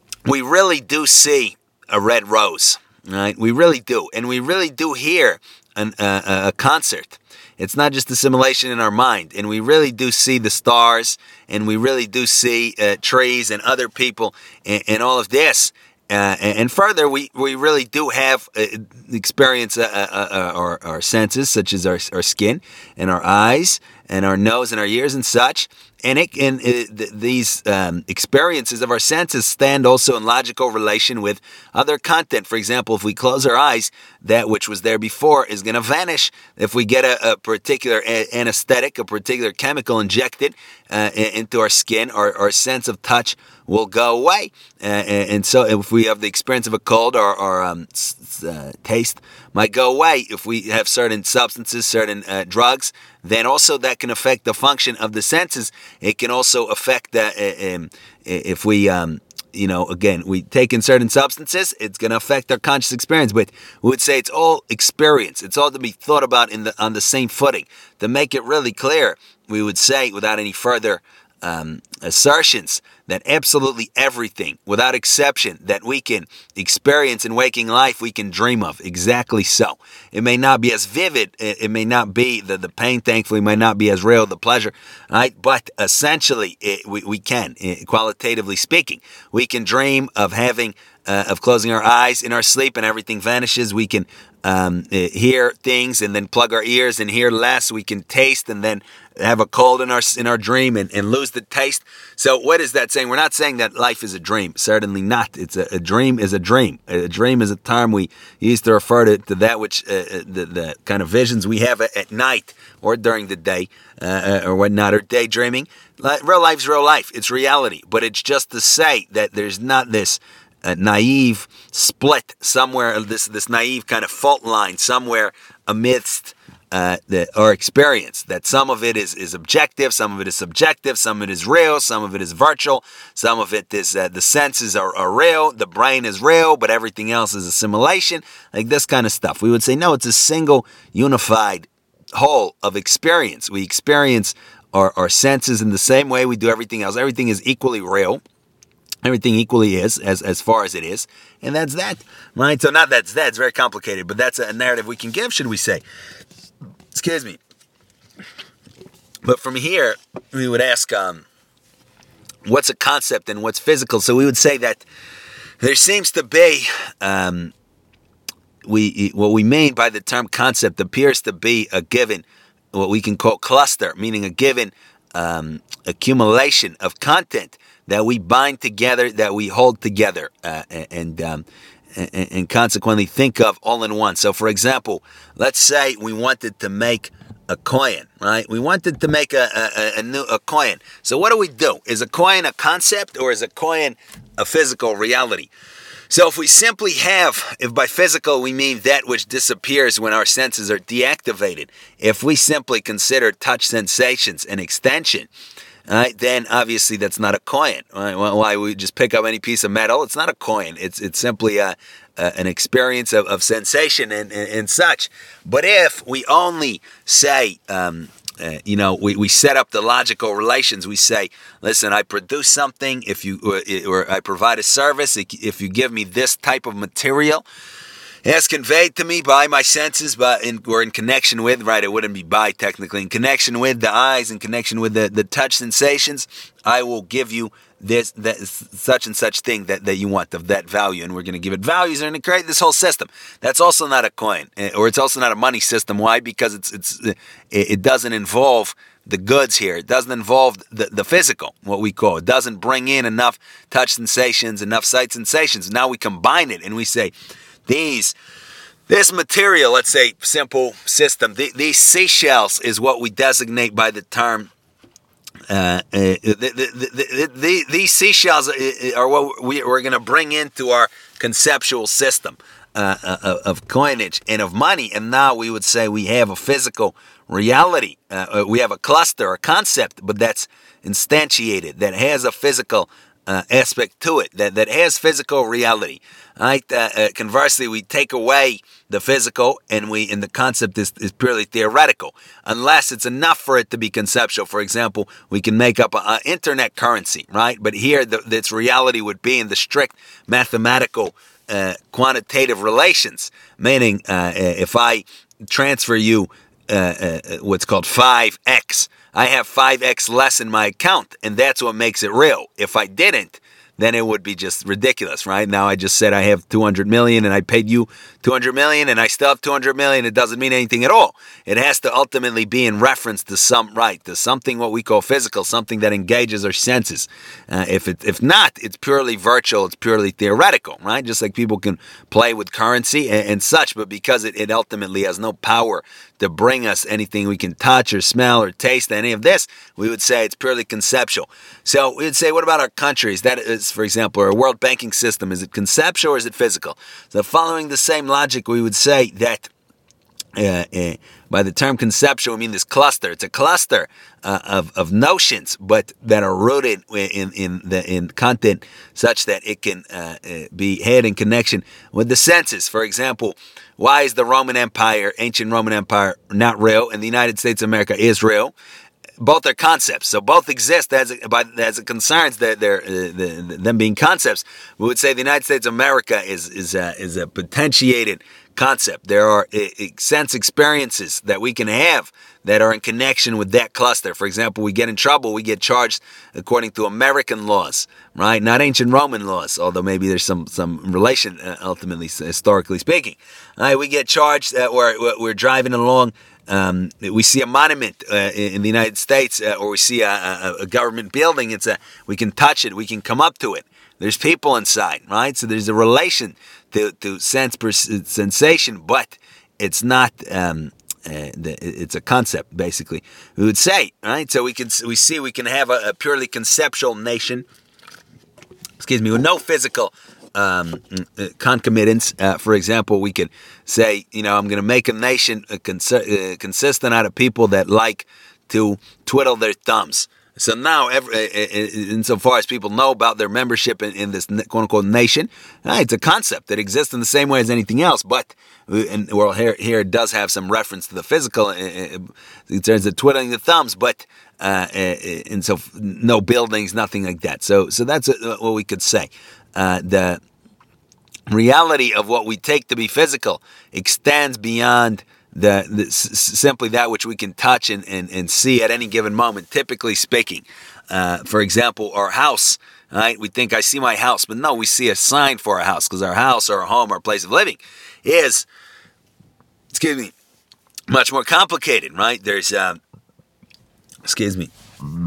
we really do see a red rose, right? We really do, and we really do hear an, uh, a concert. It's not just assimilation in our mind, and we really do see the stars, and we really do see uh, trees and other people, and, and all of this. Uh, and further, we, we really do have uh, experience uh, uh, uh, our, our senses, such as our, our skin and our eyes and our nose and our ears and such. And, it, and it, th- these um, experiences of our senses stand also in logical relation with other content. For example, if we close our eyes, that which was there before is going to vanish. If we get a, a particular a- anesthetic, a particular chemical injected uh, into our skin, our, our sense of touch will go away. Uh, and so if we have the experience of a cold, our, our um, uh, taste might go away. If we have certain substances, certain uh, drugs, then also that can affect the function of the senses. It can also affect that uh, um, if we, um, you know, again, we take in certain substances, it's going to affect our conscious experience. But we would say it's all experience. It's all to be thought about in the on the same footing. To make it really clear, we would say without any further um, assertions that absolutely everything, without exception, that we can experience in waking life, we can dream of. Exactly so. It may not be as vivid. It, may not be the, the pain, thankfully, might not be as real, the pleasure, right? But essentially, it, we, we can, qualitatively speaking, we can dream of having uh, of closing our eyes in our sleep and everything vanishes. We can um, uh, hear things and then plug our ears and hear less. We can taste and then have a cold in our in our dream and, and lose the taste. So what is that saying? We're not saying that life is a dream. Certainly not. It's a, a dream is a dream. A dream is a term we used to refer to, to that which uh, uh the, the kind of visions we have at, night or during the day uh, uh or whatnot or daydreaming. Real life's real life. It's reality. But it's just to say that there's not this a naive split somewhere, this this naive kind of fault line somewhere amidst uh, the, our experience. That some of it is, is objective, some of it is subjective, some of it is real, some of it is virtual, some of it is uh, the senses are, are real, the brain is real, but everything else is assimilation, like this kind of stuff. We would say, no, it's a single unified whole of experience. We experience our, our senses in the same way we do everything else. Everything is equally real. Everything equally is as as far as it is, and that's that, right? So not that's that. It's very complicated, but that's a narrative we can give, should we say? Excuse me. But from here, we would ask, um, what's a concept and what's physical? So we would say that there seems to be um, we what we mean by the term concept appears to be a given what we can call cluster, meaning a given um, accumulation of content that we bind together, that we hold together, uh, and, um, and, and consequently think of all in one. So, for example, let's say we wanted to make a coin, right? We wanted to make a, a, a, new a coin. So what do we do? Is a coin a concept or is a coin a physical reality? So if we simply have, if by physical we mean that which disappears when our senses are deactivated, if we simply consider touch sensations an extension, right, then obviously that's not a coin. Right? Why we just pick up any piece of metal? It's not a coin. It's it's simply a, a an experience of, of sensation and, and, and, such. But if we only say, um, uh, you know, we, we set up the logical relations. We say, listen, I produce something if you or, or I provide a service if you give me this type of material as conveyed to me by my senses, but in, or in connection with, right? It wouldn't be by technically, in connection with the eyes, in connection with the, the touch sensations, I will give you this, that, such and such thing that, that you want of that value, and we're going to give it values, and create this whole system. That's also not a coin, eh, or it's also not a money system. Why? Because it's it's it, it doesn't involve the goods here. It doesn't involve the, the physical, what we call. It doesn't bring in enough touch sensations, enough sight sensations. Now we combine it and we say, these this material, let's say simple system, these seashells is what we designate by the term uh, the, the, the, these seashells are what we, are going to bring into our conceptual system uh, uh, of coinage and of money. And now we would say we have a physical reality. Uh, we have a cluster, a concept, but that's instantiated, that has a physical uh, aspect to it, that, that has physical reality. Right? Uh, uh, conversely, we take away the physical, and we and the concept is, is purely theoretical, unless it's enough for it to be conceptual. For example, we can make up an internet currency, right? But here, the, its reality would be in the strict mathematical uh, quantitative relations, meaning uh, if I transfer you uh, uh, what's called 5x, I have 5x less in my account, and that's what makes it real. If I didn't, then it would be just ridiculous, right? Now I just said I have 200 million and I paid you 200 million and I still have 200 million. It doesn't mean anything at all. It has to ultimately be in reference to some right, to something what we call physical, something that engages our senses. Uh, if it, if not, it's purely virtual. It's purely theoretical, right? Just like people can play with currency and, and such, but because it, it ultimately has no power to bring us anything we can touch or smell or taste, any of this, we would say it's purely conceptual. So we would say, what about our countries? That is, for example, our world banking system. Is it conceptual or is it physical? So following the same logic, we would say that uh, uh, by the term conceptual, we mean this cluster. It's a cluster uh, of, of notions, but that are rooted in in the in content such that it can uh, uh, be had in connection with the senses. For example, why is the Roman Empire, ancient Roman Empire, not real, and the United States of America is real? both are concepts, so both exist as it, as concerns their, their, uh, the, them being concepts. We would say the United States of America is is a, is a potentiated concept. There are uh, sense experiences that we can have that are in connection with that cluster. For example, we get in trouble, we get charged according to American laws, right? Not ancient Roman laws, although maybe there's some some relation uh, ultimately historically speaking. All right, we get charged that we're we're driving along um, we see a monument uh, in the United States, uh, or we see a, a, a, government building. It's a we can touch it, we can come up to it. There's people inside, right? So there's a relation to, to sense sensation, but it's not. Um, uh, it's a concept, basically. We would say, right? So we can we see we can have a, a purely conceptual nation. Excuse me, with no physical um, uh, concomitants. Uh, for example, we could say, you know, I'm going to make a nation cons- uh, consistent out of people that like to twiddle their thumbs. So now, every, uh, uh, insofar as people know about their membership in, in this quote unquote nation, it's a concept that exists in the same way as anything else. But and well, here here it does have some reference to the physical in terms of twiddling the thumbs, but uh, and so no buildings, nothing like that. So so that's what we could say uh, the reality of what we take to be physical extends beyond the simply that which we can touch and, and, and see at any given moment, typically speaking. Uh, for example, our house, right? We think I see my house, but no, we see a sign for our house because our house our home, our place of living is, excuse me, much more complicated, right? There's, uh, excuse me,